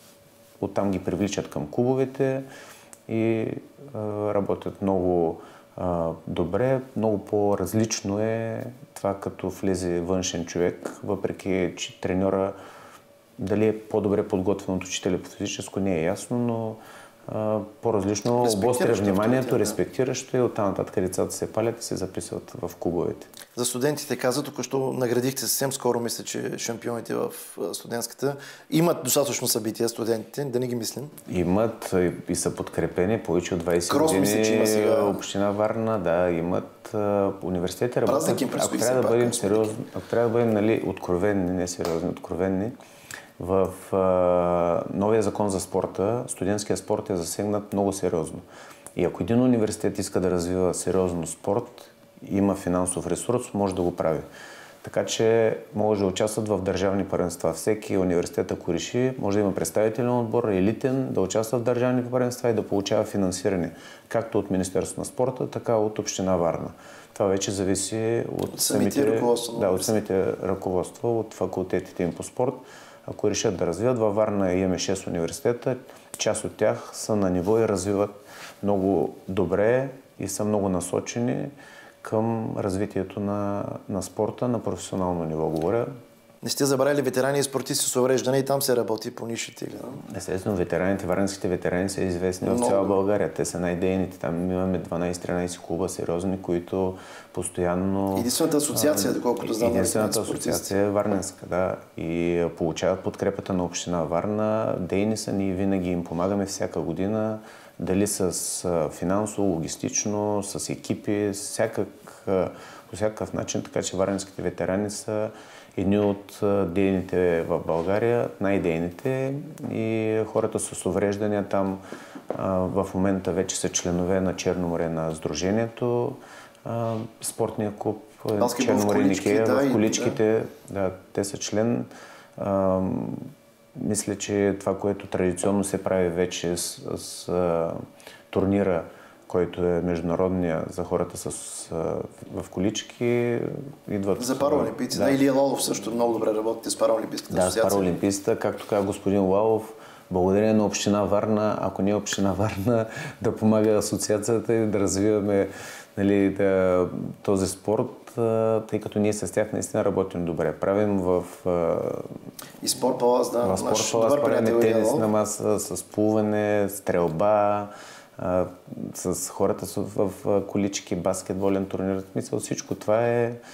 Оттам ги привличат към клубовете и работят много добре. Много по-различно е това като влезе външен човек, въпреки че треньора дали е по-добре подготвен от учителя по физическо не е ясно, но по-различно обостря вниманието, респектиращо и оттам нататък децата се палят и се записват в клубовете. За студентите каза, тук що наградихте съвсем скоро, мисля, че шампионите в студентската имат достатъчно събития студентите, да не ги мислим. Имат и са подкрепени повече от 20 Крос, години. Мисля, че има сега... Община Варна, да, имат университети работят. Ако трябва да бъдем сериозни, ако трябва да бъдем нали, откровенни, не сериозни, откровенни, в а, новия закон за спорта, студентския спорт е засегнат много сериозно. И ако един университет иска да развива сериозно спорт, има финансов ресурс, може да го прави. Така че може да участват в държавни първенства. Всеки университет, ако реши, може да има представителен отбор, елитен, да участва в държавни първенства и да получава финансиране. Както от Министерството на спорта, така от Община Варна. Това вече зависи от, от самите, самите ръководства. Да, от самите ръководства, от факултетите им по спорт ако решат да развиват. Във Варна имаме 6 университета, част от тях са на ниво и развиват много добре и са много насочени към развитието на, на спорта на професионално ниво. Говоря не сте забравили ветерани и спортисти с увреждане и там се работи по нишите. Естествено, ветераните, варнските ветерани са известни Много. в цяла България. Те са най-дейните. Там имаме 12-13 клуба сериозни, които постоянно... Единствената асоциация, доколкото знам. Единствената асоциация е Варненска, да. И получават подкрепата на община Варна. Дейни са ние винаги им помагаме всяка година. Дали с финансово, логистично, с екипи, всякак, по всякакъв начин, така че варненските ветерани са едни от дейните в България, най-дейните и хората с увреждания там в момента вече са членове на Черноморе на Сдружението, спортния клуб Черноморе Никея да, в количките, да. да, те са член. Мисля, че това, което традиционно се прави вече с, с турнира който е международния за хората с, в колички. Идват, за параолимпийци. Да. да. Илия Лолов също много добре работите с параолимпийската да, асоциация. Да, с. Както каза господин Лалов, благодарение на Община Варна, ако не е Община Варна, да помага асоциацията и да развиваме нали, да, този спорт, тъй като ние с тях наистина работим добре. Правим в... И спорт палас, да. В спорт палас правим тенис на маса, с плуване, стрелба, а, с хората в, в колички, баскетболен турнир. Мисля, всичко това е